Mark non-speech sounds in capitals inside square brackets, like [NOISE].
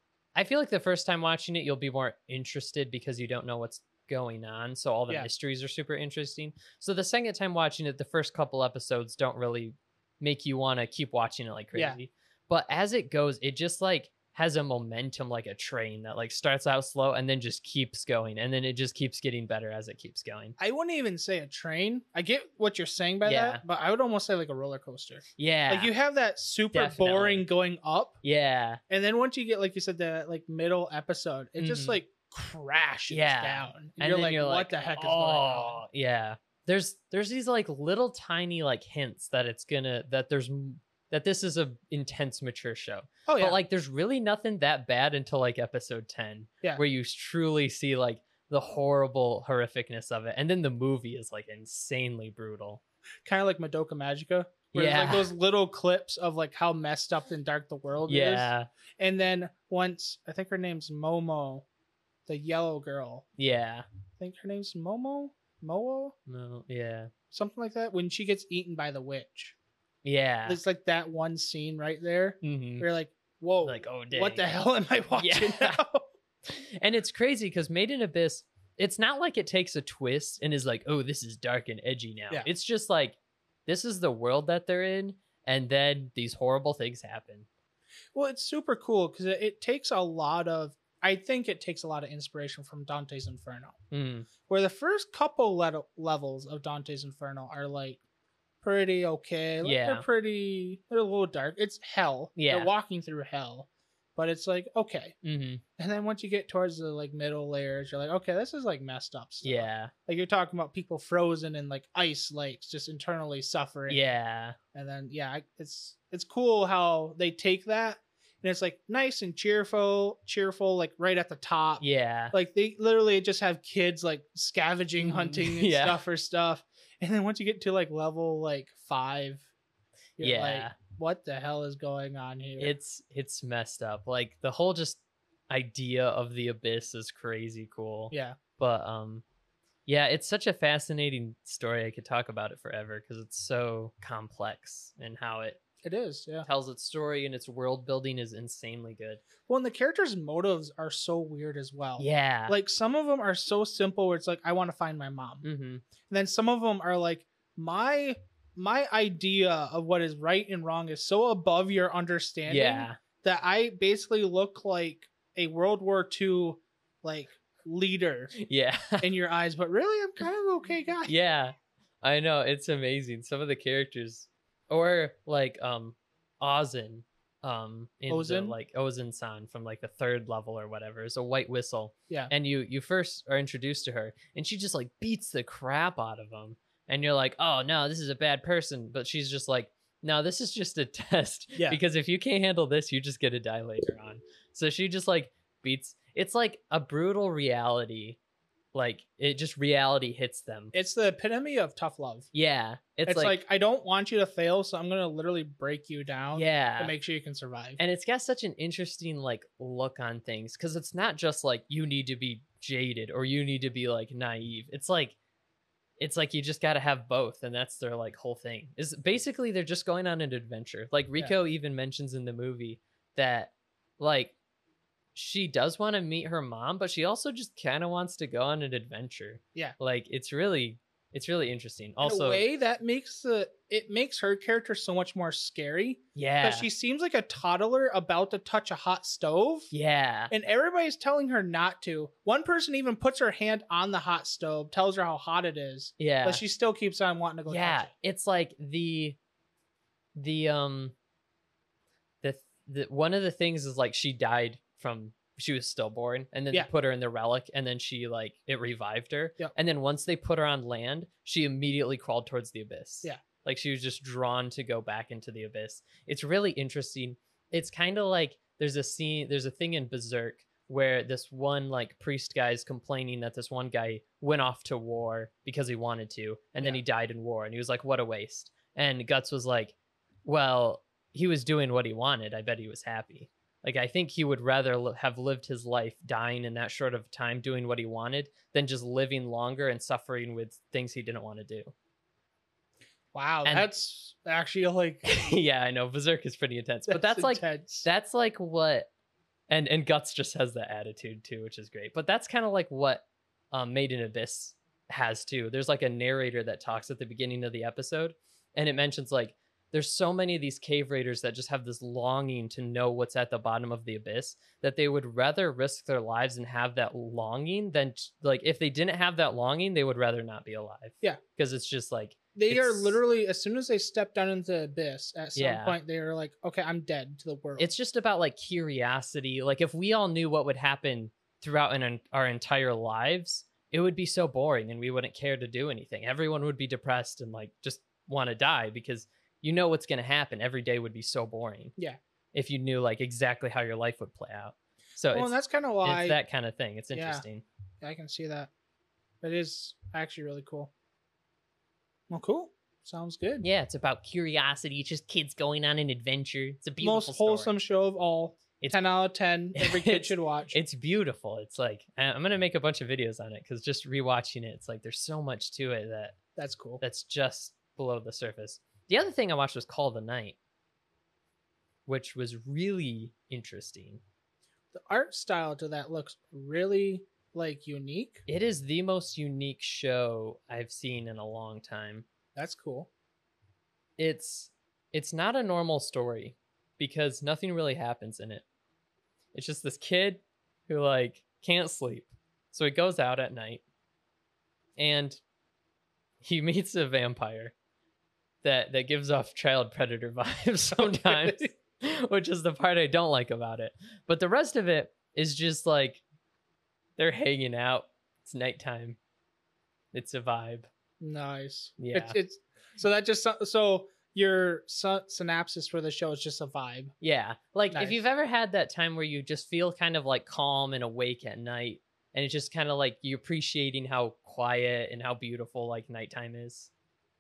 i feel like the first time watching it you'll be more interested because you don't know what's going on so all the Yeah. mysteries are super interesting so the second time watching it the first couple episodes don't really make you want to keep watching it like crazy Yeah. but as it goes it just like has a momentum like a train that like starts out slow and then just keeps going and then it just keeps getting better as it keeps going I wouldn't even say a train. I get what you're saying by Yeah. that, but I would almost say like a roller coaster. yeah Like you have that super Definitely. boring going up, yeah and then once you get like you said the like middle episode, it just Mhm. like crashes Yeah. down. And, And you're then like, you're what like, the heck is oh going on? yeah there's there's these like little tiny like hints that it's gonna that there's m- that this is a intense mature show Oh yeah, but like there's really nothing that bad until like episode 10 Yeah. where you truly see like the horrible horrificness of it and then the movie is like insanely brutal kind of like Madoka Magica. Where yeah, yeah like those little clips of like how messed up and dark the world is. yeah And then once I think her name's Momo, the yellow girl. yeah I think her name's Momo, Momo, no yeah something like that. When she gets eaten by the witch, yeah it's like that one scene right there. Mhm. You're like, whoa, like oh dang. what the hell am I watching [LAUGHS] Yeah. now? [LAUGHS] and it's crazy because Made in Abyss, it's not like it takes a twist and is like, oh, this is dark and edgy now. Yeah. It's just like, this is the world that they're in, and then these horrible things happen. well, it's super cool because it, it takes a lot of I think it takes a lot of inspiration from Dante's Inferno, Mm, where the first couple le- levels of Dante's Inferno are like pretty okay. Like, Yeah. They're pretty, they're a little dark. It's hell. Yeah. They're walking through hell, but it's like, okay. hmm And then once you get towards the like middle layers, you're like, okay, this is like messed up stuff. Yeah. Like you're talking about people frozen in like ice lakes, just internally suffering. Yeah. And then yeah, I- it's it's cool how they take that and it's like nice and cheerful, cheerful like right at the top. Yeah. Like they literally just have kids like scavenging, Mhm. hunting [LAUGHS] and Yeah. stuff for stuff. And then once you get to like level like 5, you're Yeah. like what the hell is going on here? It's it's messed up. Like the whole just idea of the abyss is crazy cool. yeah. But um yeah, it's such a fascinating story. I could talk about it forever because it's so complex and how it It is. Yeah. tells its story and its world building is insanely good. Well, and the characters' motives are so weird as well. Yeah. Like some of them are so simple where it's like I want to find my mom. And mm-hmm. then some of them are like my my idea of what is right and wrong is so above your understanding Yeah. [LAUGHS] that I basically look like a World War II like [LAUGHS] leader Yeah. in your eyes, but really I'm kind [LAUGHS] of okay guy. [LAUGHS] yeah i know it's amazing some of the characters or like um ozin um in the, Ozan? like ozin san from like the third level or whatever is a white whistle Yeah. and you you first are introduced to her and she just like beats the crap out of him and you're like oh no this is a bad person but she's just like no this is just a [LAUGHS] test Yeah. because if you can't handle this you just get to die later on so she just like beats it's like a brutal reality like it just reality hits them It's the epitome of tough love. yeah, it's, It's, like, like, I don't want you to fail, so I'm gonna literally break you down yeah, to make sure you can survive. and it's got such an interesting like look on things because it's not just like you need to be jaded or you need to be like naive. It's like it's like you just got to have both, and that's their like whole thing. Is basically they're just going on an adventure. Like Rico even mentions in the movie that like she does want to meet her mom, but she also just kind of wants to go on an adventure. Yeah. like it's really it's really interesting. in a Also, way that makes the it makes her character so much more scary yeah, because she seems like a toddler about to touch a hot stove yeah. and everybody's telling her not to one person even puts her hand on the hot stove tells her how hot it is Yeah. but she still keeps on wanting to go yeah touch it. it's like the the um the, the one of the things is like she died from she was stillborn and then Yeah. they put her in the relic and then she like it revived her Yep. and then once they put her on land she immediately crawled towards the abyss Yeah. like she was just drawn to go back into the abyss it's really interesting it's kind of like there's a scene there's a thing in berserk where this one like priest guy is complaining that this one guy went off to war because he wanted to and then Yeah. he died in war and he was like what a waste and guts was like well he was doing what he wanted i bet he was happy like i think he would rather li- have lived his life dying in that short of time doing what he wanted than just living longer and suffering with things he didn't want to do [LAUGHS] wow And- that's actually like yeah i know berserk is pretty intense [LAUGHS] but that's like intense. that's like what and and guts just has that attitude too which is great but that's kind of like what um made in abyss has too there's like a narrator that talks at the beginning of the episode and it mentions like there's so many of these cave raiders that just have this longing to know what's at the bottom of the abyss that they would rather risk their lives and have that longing than t- like if they didn't have that longing they would rather not be alive Yeah. because it's just like they are it's- literally as soon as they step down into the abyss at some Yeah. point they are like okay i'm dead to the world it's just about like curiosity like if we all knew what would happen throughout an, our entire lives it would be so boring and we wouldn't care to do anything everyone would be depressed and like just want to die because you know what's going to happen every day would be so boring Yeah. if you knew like exactly how your life would play out so well, and it's, that's kind of why it's that kind of thing it's Yeah. interesting I can see that. That is actually really cool. Well, cool. Sounds good. yeah. it's about curiosity it's just kids going on an adventure it's a beautiful Most story. wholesome show of all. It's- ten out [LAUGHS] of ten. Every kid It's- should watch. it's beautiful it's like I- i'm gonna make a bunch of videos on it because just rewatching it it's like there's so much to it that That's cool. that's just below the surface. The other thing I watched was Call of the Night, which was really interesting. The art style to that looks really like unique. It is the most unique show I've seen in a long time. That's cool. It's it's not a normal story because nothing really happens in it. It's just this kid who like can't sleep. So he goes out at night and he [LAUGHS] meets a vampire that that gives off child predator [LAUGHS] vibes sometimes, [LAUGHS] which is the part I don't like about it. But the rest of it is just like they're hanging out. It's nighttime. It's a vibe. Nice. Yeah. It's, it's so that just so- so your sy- synopsis for the show is just a vibe. Yeah. Like if Nice. you've ever had that time where you just feel kind of like calm and awake at night and it's just kind of like you appreciating how quiet and how beautiful like nighttime is.